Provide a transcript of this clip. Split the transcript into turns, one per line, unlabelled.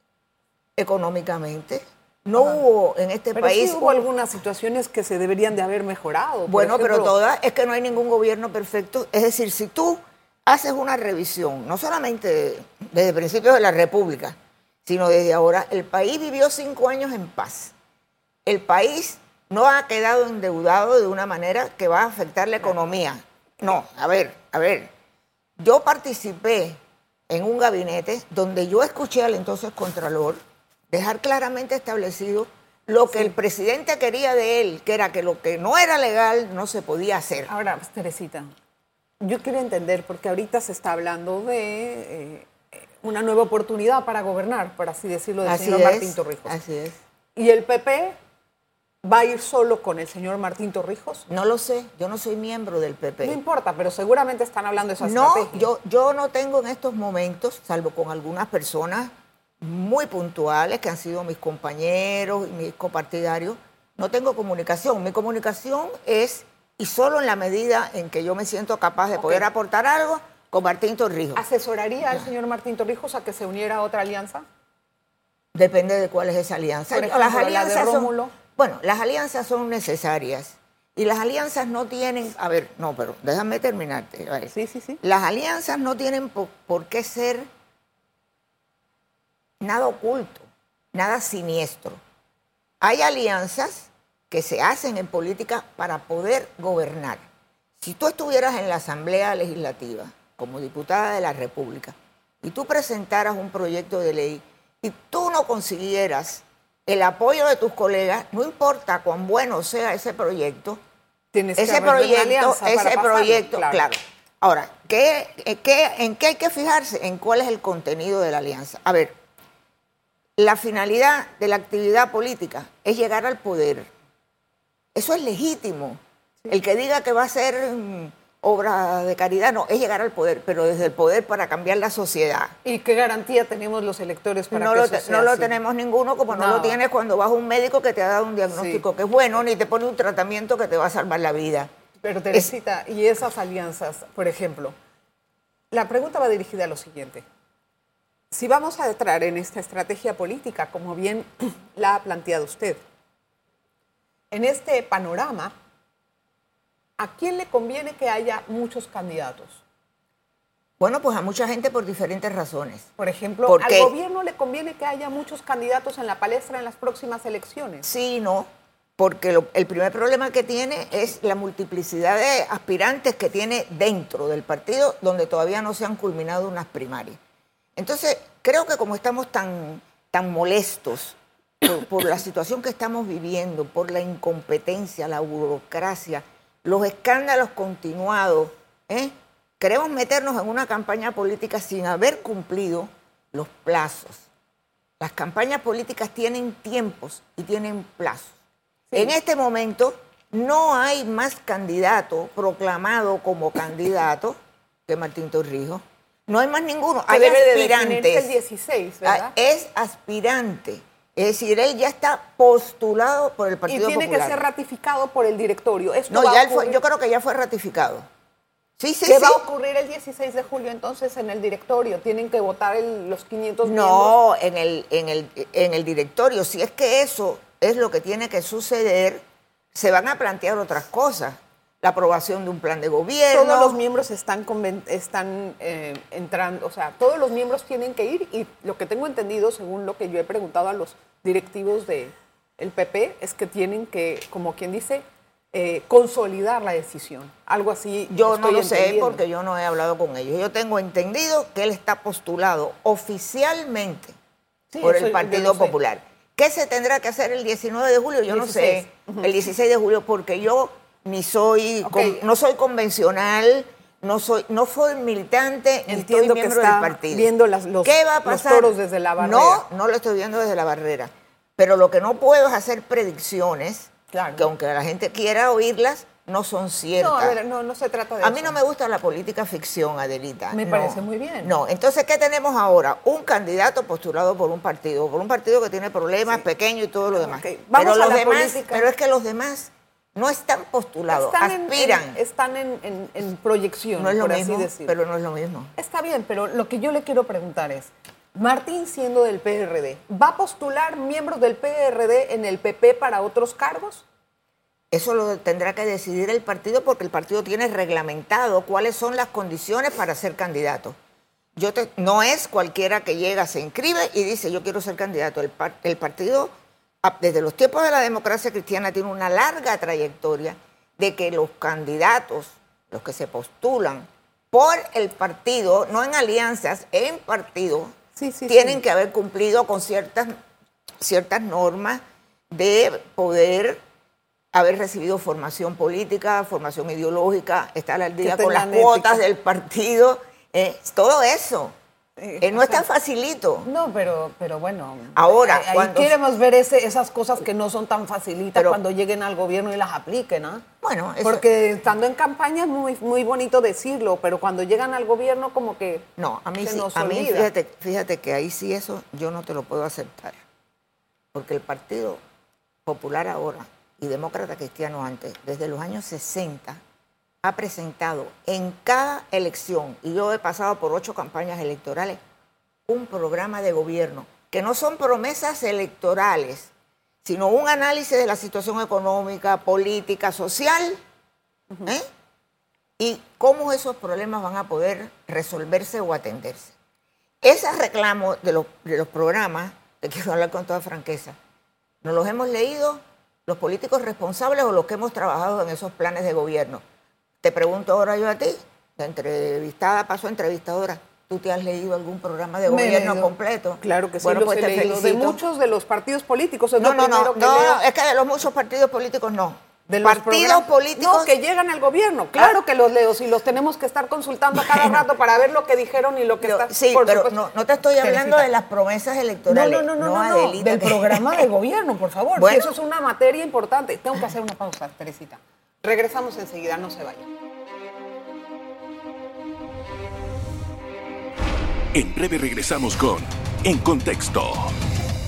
económicamente. No hubo en este
Pero
país.
sí hubo algunas situaciones que se deberían de haber mejorado.
Bueno, pero todas, es que no hay ningún gobierno perfecto. Es decir, si tú haces una revisión, no solamente desde principios de la República, sino desde ahora, el país vivió cinco años en paz. El país no ha quedado endeudado de una manera que va a afectar la economía. No, a ver, a ver. Yo participé en un gabinete donde yo escuché al entonces Contralor dejar claramente establecido lo que el presidente quería de él, que era que lo que no era legal no se podía hacer.
Ahora, pues, Teresita, yo quiero entender, porque ahorita se está hablando de eh, una nueva oportunidad para gobernar, por así decirlo, del
Así
señor
es,
Martín Torrijos.
así es.
¿Y el PP va a ir solo con el señor Martín Torrijos?
No lo sé, yo no soy miembro del PP.
No importa, pero seguramente están hablando de esa
No,
estrategia.
yo, yo no tengo en estos momentos, salvo con algunas personas muy puntuales que han sido mis compañeros y mis copartidarios, no tengo comunicación. Mi comunicación es, y solo en la medida en que yo me siento capaz de poder aportar algo, con Martín Torrijos.
¿Asesoraría al señor Martín Torrijos a que se uniera a otra alianza?
Depende de cuál es esa alianza.
Por
las
ejemplo, la de
alianzas son, bueno, las alianzas son necesarias y las alianzas no tienen, a ver, no, pero déjame terminarte.
Sí, sí, sí.
Las alianzas no tienen po- por, qué ser nada oculto, nada siniestro. Hay alianzas que se hacen en política para poder gobernar. Si tú estuvieras en la Asamblea Legislativa como diputada de la República y tú presentaras un proyecto de ley y tú no consiguieras el apoyo de tus colegas, no importa cuán bueno sea ese proyecto,
Tienes
ese proyecto, ese
pasarlo,
proyecto, claro. Ahora, ¿qué, qué- ¿en qué hay que fijarse? En cuál es el contenido de la alianza. A ver, la finalidad de la actividad política es llegar al poder. Eso es legítimo. El que diga que va a ser mm, obra de caridad, no, es llegar al poder, pero desde el poder para cambiar la sociedad.
¿Y qué garantía tenemos los electores para
No
que
lo,
eso sea
no lo tenemos ninguno, como no,
No.
lo tienes cuando vas a un médico que te ha dado un diagnóstico
Sí.
que es bueno, ni te pone un tratamiento que te va a salvar la vida.
Pero Teresita, y esas alianzas, por ejemplo, la pregunta va dirigida a lo siguiente. Si vamos a entrar en esta estrategia política, como bien la ha planteado usted, en este panorama, ¿a quién le conviene que haya muchos candidatos?
Bueno, pues a mucha gente por diferentes razones.
Por ejemplo,
¿Por
al
qué?
gobierno le conviene que haya muchos candidatos en la palestra en las próximas elecciones.
Sí no, porque lo- el primer problema que tiene es la multiplicidad de aspirantes que tiene dentro del partido, donde todavía no se han culminado unas primarias. Entonces, creo que como estamos tan, tan molestos por, por la situación que estamos viviendo, por la incompetencia, la burocracia, los escándalos continuados, ¿eh? queremos meternos en una campaña política sin haber cumplido los plazos. Las campañas políticas tienen tiempos y tienen plazos. En este momento no hay más candidato proclamado como candidato que Martín Torrijos. No hay más ninguno.
Que
Hay
debe de definirse
aspirantes.
el 16, ¿verdad?
Ah, Es aspirante. Es decir, él ya está postulado por el
y
Partido
tiene
Popular.
que ser ratificado por el directorio. Esto
No, ya él fue- yo creo que ya fue ratificado. Sí, sí,
¿Qué
sí.
va a ocurrir el 16 de julio entonces en el directorio? ¿Tienen que votar el- los 500 miembros?
No, en el, en, el, en el directorio. Si es que eso es lo que tiene que suceder, se van a plantear otras cosas. La aprobación de un plan de gobierno.
Todos los miembros están, están eh, entrando, o sea, todos los miembros tienen que ir y lo que tengo entendido, según lo que yo he preguntado a los directivos del el PP, es que tienen que, como quien dice, eh, consolidar la decisión. Algo así.
Yo no lo sé porque yo no he hablado con ellos. Yo tengo entendido que él está postulado oficialmente
Sí,
por el Partido
sé.
Popular. ¿Qué se tendrá que hacer el 19 de julio? Yo
16.
no sé. El 16 de julio porque yo ni soy con- no soy convencional, no soy no soy militante ni
Entiendo
estoy
que está
del partido.
viendo las- los-
¿Qué va a
los
pasar?
toros desde la barrera.
No, no lo estoy viendo desde la barrera. Pero lo que no puedo es hacer predicciones
Claro.
que aunque la gente quiera oírlas, no son ciertas.
No, a ver, no, no se trata de
A
eso.
mí no me gusta la política ficción, Adelita.
Me
No.
parece muy bien.
No, entonces, ¿qué tenemos ahora? Un candidato postulado por un partido, por un partido que tiene problemas pequeños y todo lo demás.
Vamos
Pero
a
los
la
demás,
política.
pero es que los demás no están postulados,
Están en-
aspiran.
en- están en, en- proyección,
no es lo
por
mismo,
así decirlo.
pero no es lo mismo.
Está bien, pero lo que yo le quiero preguntar es, Martín siendo del PRD, ¿va a postular miembros del PRD en el PP para otros cargos?
Eso lo tendrá que decidir el partido porque el partido tiene reglamentado cuáles son las condiciones para ser candidato. Yo te- no es cualquiera que llega, se inscribe y dice yo quiero ser candidato. El, par- el partido, desde los tiempos de la democracia cristiana, tiene una larga trayectoria de que los candidatos, los que se postulan por el partido, no en alianzas, en partido,
Sí, sí,
tienen
sí.
que haber cumplido con ciertas, ciertas normas de poder haber recibido formación política, formación ideológica, estar al día con las cuotas del partido, eh, todo eso.
Eh,
Eh, no es tan facilito.
No, pero, pero bueno.
Ahora,
ahí-
cuando-
queremos ver ese- esas cosas que no son tan facilitas
Pero-
cuando lleguen al gobierno y las apliquen, ¿ah?
Bueno, eso-
Porque estando en campaña es muy, muy bonito decirlo, pero cuando llegan al gobierno como que
No, a mí
se
sí,
nos
a mí fíjate, fíjate que ahí sí eso yo no te lo puedo aceptar. Porque el Partido Popular ahora y Demócrata Cristiano antes, desde los años 60, ha presentado en cada elección, y yo he pasado por ocho campañas electorales, un programa de gobierno, que no son promesas electorales, sino un análisis de la situación económica, política, social, ¿eh? y cómo esos problemas van a poder resolverse o atenderse. Esos reclamos de los, de los programas, te quiero hablar con toda franqueza, ¿nos los hemos leído los políticos responsables o los que hemos trabajado en esos planes de gobierno? Te pregunto ahora yo a ti, de entrevistada paso a entrevistadora, ¿tú te has leído algún programa de gobierno completo?
Claro que sí,
Bueno,
los
pues
he
te
leído. De muchos de los partidos políticos. Es
No, no, no, no, no, es que de los muchos partidos políticos no.
De los
partidos políticos
No, que llegan al gobierno. Claro que los leo. Si los tenemos que estar consultando a cada rato para ver lo que dijeron y lo que está.
sí,
por
pero no, no te estoy hablando de las promesas electorales.
no, no, no, no, no,
Adelita,
del
que-
programa de gobierno, por favor.
Bueno.
Eso es una materia importante. Tengo que hacer una pausa, Teresita. Regresamos enseguida, no se vayan.
En breve regresamos con En Contexto.